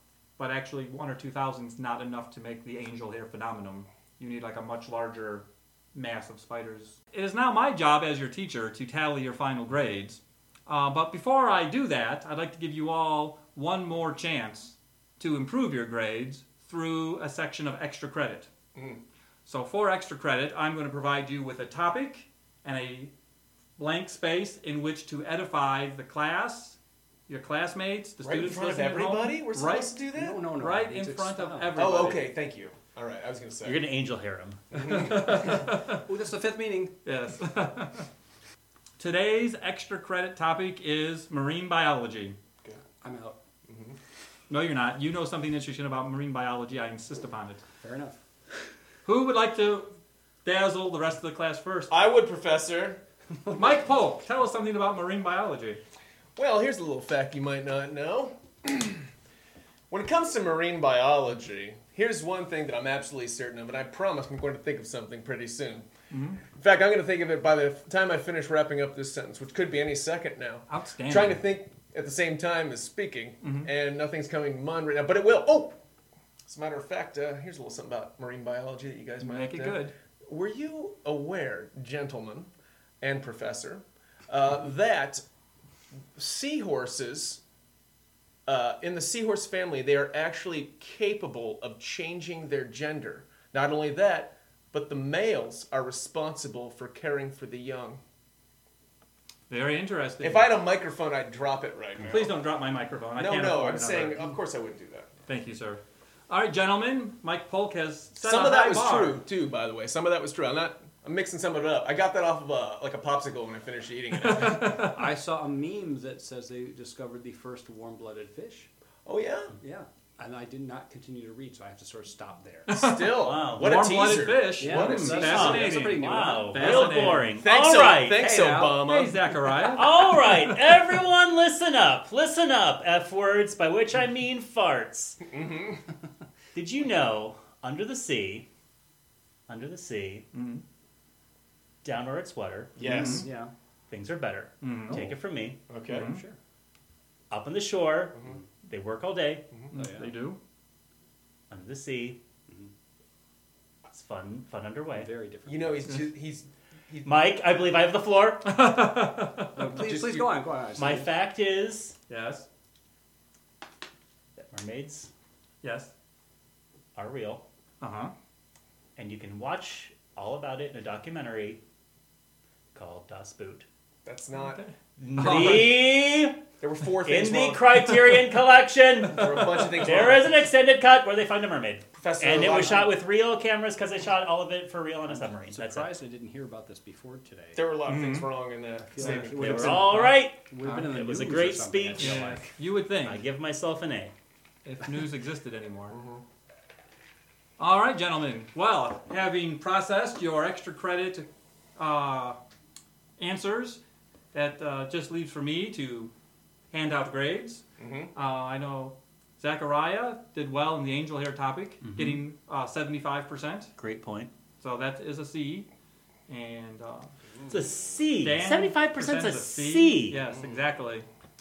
But actually, one or two thousand is not enough to make the angel hair phenomenon. You need like a much larger mass of spiders. It is now my job as your teacher to tally your final grades. Uh, but before I do that, I'd like to give you all one more chance to improve your grades through a section of extra credit. Mm-hmm. So, for extra credit, I'm going to provide you with a topic and a blank space in which to edify the class, your classmates, the Right in students front of listening at home. everybody? We're right, supposed to do that? No, no, no. right I in need to front of expound. everybody. Oh, okay. Thank you. All right, I was gonna say. You're gonna angel hair him. Oh, that's the fifth meaning. Yes. Today's extra credit topic is marine biology. I'm out. No, you're not. You know something interesting about marine biology. I insist upon it. Fair enough. Who would like to dazzle the rest of the class first? I would, Professor. Mike Polk, tell us something about marine biology. Well, here's a little fact you might not know. when it comes to marine biology, here's one thing that I'm absolutely certain of, and I promise I'm going to think of something pretty soon. Mm-hmm. In fact, I'm going to think of it by the time I finish wrapping up this sentence, which could be any second now. Outstanding. trying to think at the same time as speaking, Mm-hmm. and nothing's coming to mind right now, but it will. Oh! As a matter of fact, uh, here's a little something about marine biology that you guys might Make it uh, good. Were you aware, gentlemen and professor, uh, that seahorses, uh, in the seahorse family, they are actually capable of changing their gender? Not only that, but the males are responsible for caring for the young. Very interesting. If I had a microphone, I'd drop it right now. Please don't drop my microphone. I No, can't no, afford I'm another. saying, of course I wouldn't do that. Thank you, sir. All right, gentlemen. Mike Polk has set Some a of that high was bar. true too, by the way. Some of that was true. I'm not. I'm mixing some of it up. I got that off of uh, like a popsicle when I finished eating it. I saw a meme that says they discovered the first warm-blooded fish. oh yeah. Yeah, and I did not continue to read, so I have to sort of stop there. Still, Wow. what a Warm-blooded teaser. fish. Mm, Yeah, What a that's- teaser. that's a Fascinating. pretty new Wow, one. real Fascinating. boring. Thanks, All O- right, thanks Hey, now. Obama. Hey, Zachariah. all right, everyone, listen up, listen up. F words, by which I mean farts. Did you know under the sea, under the sea, Mhm. down where it's wetter, Yes. Yeah, things are better. Mhm. Oh, Take it from me. Okay. Mhm. sure. Up on the shore, they work all day. Oh, yeah. They do. Under the sea, it's fun, fun underway. Very different. You know he's ju- he's. he- Mike, I believe I have the floor. Oh, please, Just please you- go on, go on. My fact is Yes. that mermaids Yes. are real, Uh huh. and you can watch all about it in a documentary called Das Boot. That's not. Oh, The There were four things in the wrong. Criterion collection. there were a bunch of things There wrong. is an extended cut where they find a mermaid, Professor and it was Obama. shot with real cameras because they shot all of it for real on a submarine. That's it. Surprised I didn't hear about this before today. There were a lot of things wrong in that. feel statement. like They It's were a- all right. We've been in the It was a news or great something, I speech. feel like. You would think. I give myself an A. if news existed anymore. All right, gentlemen. Well, having processed your extra credit uh, answers, that uh, just leaves for me to hand out grades. Mhm. Uh, I know Zachariah did well in the angel hair topic, getting uh, 75%, Great point. so that is a C. And uh, It's a C. Dan Seventy-five percent's a is C. Yes, exactly.